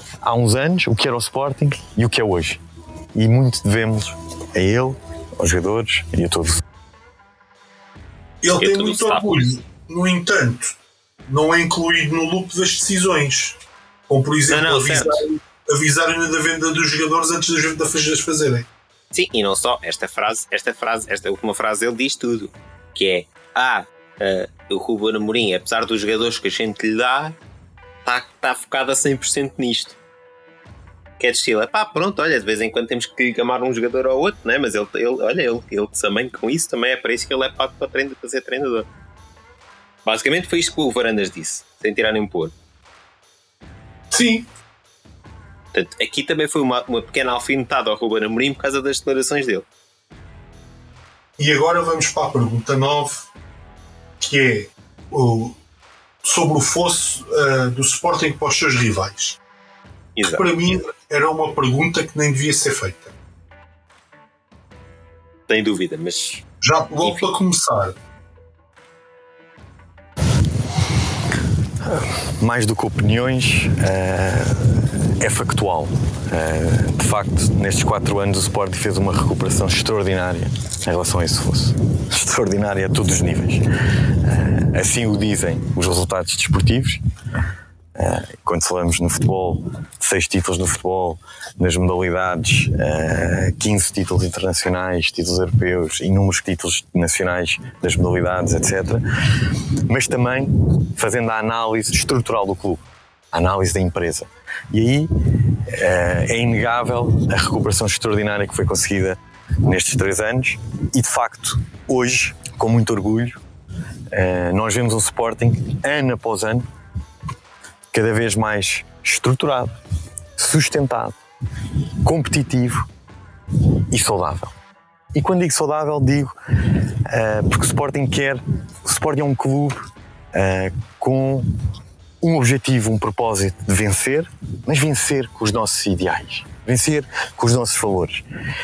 há uns anos, o que era o Sporting e o que é hoje. E muito devemos a ele, aos jogadores e a todos. Ele tem muito orgulho. No entanto, não é incluído no loop das decisões. Como, por exemplo, não, avisar, da venda dos jogadores antes das vendas as fazerem. Sim, e não só, esta frase, esta frase, esta última frase ele diz tudo. Que é, ah, ah, o Ruben Amorim, apesar dos jogadores que a gente lhe dá, está tá focado a 100% nisto. Que é de estilo, pá, pronto, olha, de vez em quando temos que gamar um jogador ou outro, né? mas ele, ele olha, ele, ele também com isso também é para isso que ele é pago para, treino, para ser treinador. Basicamente foi isto que o Varandas disse, sem tirar nem pôr. Sim, Portanto, aqui também foi uma, uma pequena alfinetada ao Ruben Amorim por causa das declarações dele. E agora vamos para a pergunta 9, que é o- sobre o fosso ah, do Sporting para os seus rivais. Exato. Para mim, era uma pergunta que nem devia ser feita. Sem dúvida, mas Já logo para começar, mais do que opiniões, eh, é factual. Eh, de facto, nestes quatro anos, o Sporting fez uma recuperação extraordinária em relação a esse fosso. Extraordinária a todos os níveis. Eh, assim o dizem os resultados desportivos. Eh, quando falamos no futebol, seis títulos no futebol, nas modalidades, eh, 15 títulos internacionais, títulos europeus, inúmeros títulos nacionais das modalidades, etc. Mas também fazendo a análise estrutural do clube, a análise da empresa. E aí eh, é inegável a recuperação extraordinária que foi conseguida nestes três anos e, de facto, hoje, com muito orgulho, eh, nós vemos um Sporting, ano após ano, cada vez mais estruturado, sustentado, competitivo e saudável. E quando digo saudável, digo eh, porque o Sporting quer. O Sporting é um clube com um objetivo, um propósito de vencer, mas vencer com os nossos ideais, vencer com os nossos valores.